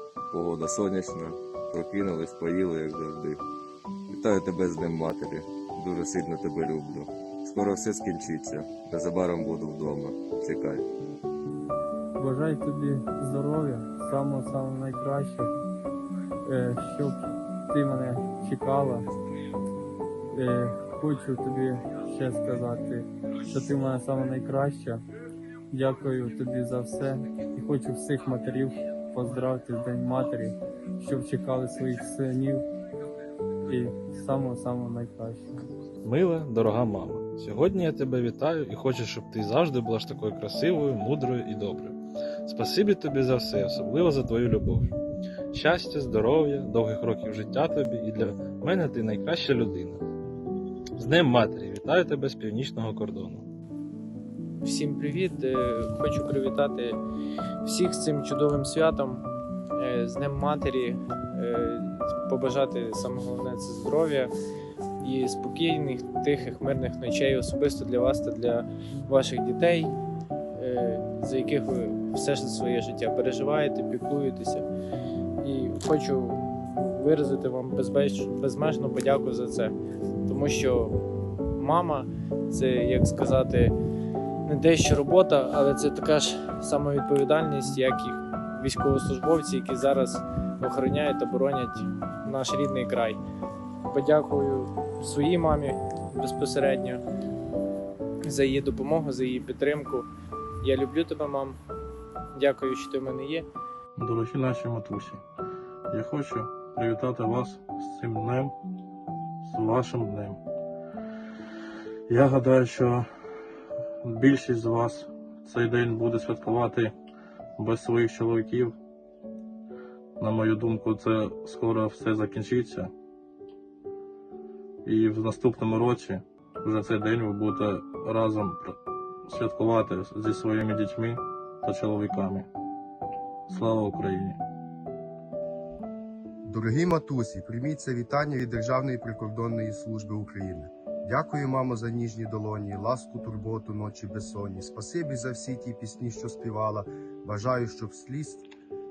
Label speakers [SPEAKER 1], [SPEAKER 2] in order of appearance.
[SPEAKER 1] Погода сонячна, прокинулись, поїли, як завжди. Вітаю тебе з Днем Матері. Дуже сильно тебе люблю. Скоро все скінчиться. Незабаром буду вдома. Чекай.
[SPEAKER 2] Бажаю тобі здоров'я, самого самого найкращого, е, щоб ти мене чекала. Е, Хочу тобі ще сказати, що ти моя сама найкраща. Дякую тобі за все. І хочу всіх матерів поздравити з День матері, щоб чекали своїх синів і самого самого найкращого.
[SPEAKER 3] Мила, дорога мама, сьогодні я тебе вітаю і хочу, щоб ти завжди була ж такою красивою, мудрою і доброю. Спасибі тобі за все, особливо за твою любов. Щастя, здоров'я, довгих років життя тобі і для мене ти найкраща людина. З Днем Матері, вітаю тебе з північного кордону.
[SPEAKER 4] Всім привіт! Е, Хочу привітати всіх з цим чудовим святом, е, з Днем Матері, е, побажати саме головне це здоров'я і спокійних, тихих, мирних ночей, особисто для вас та для ваших дітей, за яких ви все ж своє життя переживаєте, піклуєтеся. І хочу виразити вам безмежну подяку за це, тому що мама це, як сказати, не дещо робота, але це така ж сама відповідальність, як і військовослужбовці, які зараз охороняють та боронять наш рідний край. Подякую своїй мамі безпосередньо за її допомогу, за її підтримку. Я люблю тебе, мам. Дякую, що ти в мене є.
[SPEAKER 5] Дорогі наші матусі, я хочу привітати вас з цим днем, з вашим днем. Я гадаю, що більшість з вас цей день буде святкувати без своїх чоловіків. На мою думку, це скоро все закінчиться. І в наступному році вже цей день ви будете разом святкувати зі своїми дітьми та чоловіками. Слава Україні!
[SPEAKER 6] Дорогі матусі, прийміть це вітання від Державної прикордонної служби України. Дякую, мамо, за ніжні долоні, ласку, турботу, ночі безсонні. Спасибі за всі ті пісні, що співала. Бажаю, щоб сліз